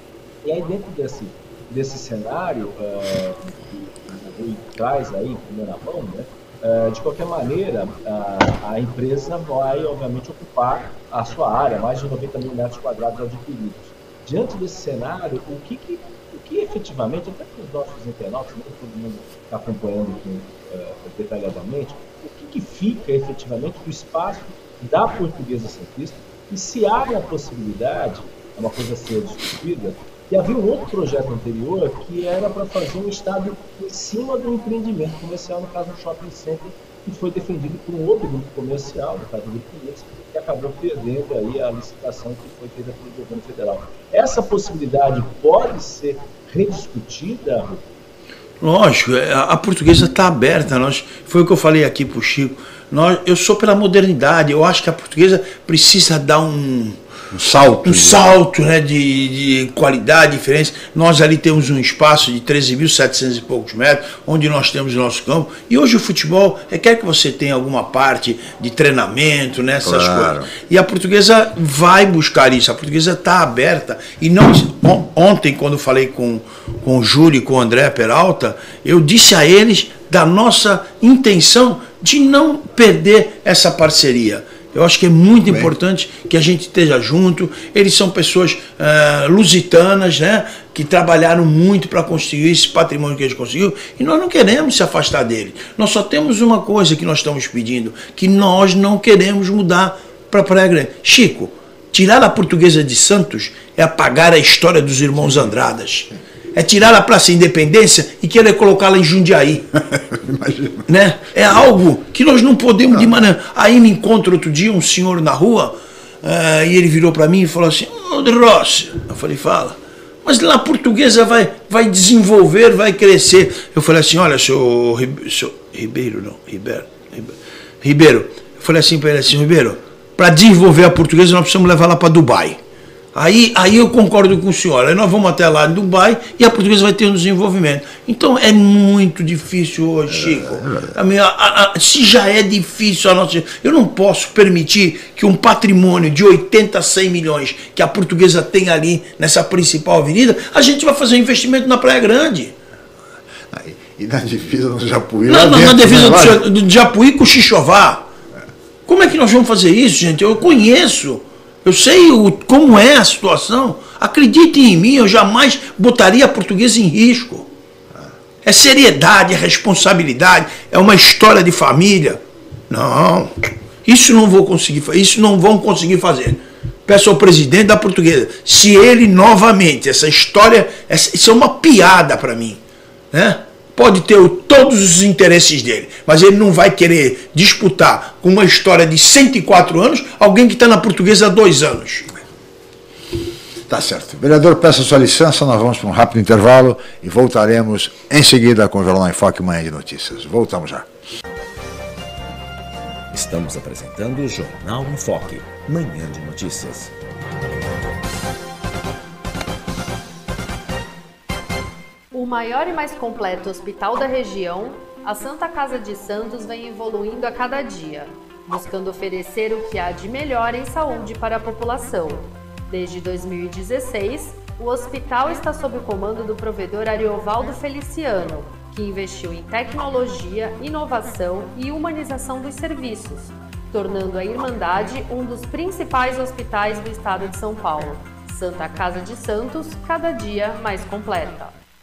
E aí dentro desse, desse cenário uh, que o traz aí em primeira mão, né, uh, de qualquer maneira, a empresa vai obviamente ocupar a sua área, mais de 90 mil metros quadrados adquiridos. Diante desse cenário, o que, que o que efetivamente, até para os nossos internautas, não todo mundo está acompanhando aqui, uh, detalhadamente, o que, que fica efetivamente do espaço da portuguesa centrista e se abre a possibilidade, é uma coisa a ser discutida, que havia um outro projeto anterior que era para fazer um estádio em cima do empreendimento comercial, no caso do shopping center, que foi defendido por um outro grupo comercial, no caso do Clientes, que acabou perdendo aí a licitação que foi feita pelo governo federal. Essa possibilidade pode ser rediscutida, Lógico, é, a portuguesa está aberta. Nós, foi o que eu falei aqui para o Chico. Nós, eu sou pela modernidade. Eu acho que a portuguesa precisa dar um, um salto. Um salto né, de, de qualidade, diferença. Nós ali temos um espaço de 13.700 e poucos metros, onde nós temos o nosso campo. E hoje o futebol requer que você tenha alguma parte de treinamento, nessas né, claro. coisas. E a portuguesa vai buscar isso. A portuguesa está aberta. E não ontem, quando falei com, com o Júlio e com o André Peralta, eu disse a eles da nossa intenção de não perder essa parceria eu acho que é muito Bem. importante que a gente esteja junto. Eles são pessoas uh, lusitanas, né? Que trabalharam muito para conseguir esse patrimônio que gente conseguiu e nós não queremos se afastar dele. Nós só temos uma coisa que nós estamos pedindo, que nós não queremos mudar para Praia Grande. Chico, tirar a portuguesa de Santos é apagar a história dos irmãos Andradas é tirar a Praça Independência e querer colocá-la em Jundiaí. né? É algo que nós não podemos de maneira. Aí me encontro outro dia um senhor na rua uh, e ele virou para mim e falou assim: Ô oh, de Rossi. Eu falei: fala. Mas lá a portuguesa vai, vai desenvolver, vai crescer. Eu falei assim: olha, seu, seu Ribeiro, não, Ribeiro, Ribeiro. Eu falei assim para ele assim: Ribeiro, para desenvolver a portuguesa nós precisamos levar lá para Dubai. Aí, aí eu concordo com o senhor. Aí nós vamos até lá em Dubai e a portuguesa vai ter um desenvolvimento. Então é muito difícil hoje, Chico. A minha, a, a, se já é difícil a nossa. Eu não posso permitir que um patrimônio de 80 a 100 milhões que a portuguesa tem ali nessa principal avenida, a gente vai fazer um investimento na Praia Grande. E na divisa do Japuí. Não, na, na divisa do, do Japuí com o Xixová. Como é que nós vamos fazer isso, gente? Eu conheço. Eu sei o, como é a situação. Acreditem em mim, eu jamais botaria a portuguesa em risco. É seriedade, é responsabilidade, é uma história de família. Não, isso não vou conseguir, isso não vão conseguir fazer. Peço ao presidente da portuguesa, se ele novamente, essa história, essa, isso é uma piada para mim, né? Pode ter todos os interesses dele, mas ele não vai querer disputar com uma história de 104 anos alguém que está na portuguesa há dois anos. Tá certo. Vereador, peço a sua licença, nós vamos para um rápido intervalo e voltaremos em seguida com o Jornal em Foque Manhã de Notícias. Voltamos já. Estamos apresentando o Jornal em Foque, Manhã de Notícias. O maior e mais completo hospital da região, a Santa Casa de Santos vem evoluindo a cada dia, buscando oferecer o que há de melhor em saúde para a população. Desde 2016, o hospital está sob o comando do provedor Ariovaldo Feliciano, que investiu em tecnologia, inovação e humanização dos serviços, tornando a Irmandade um dos principais hospitais do estado de São Paulo. Santa Casa de Santos, cada dia mais completa.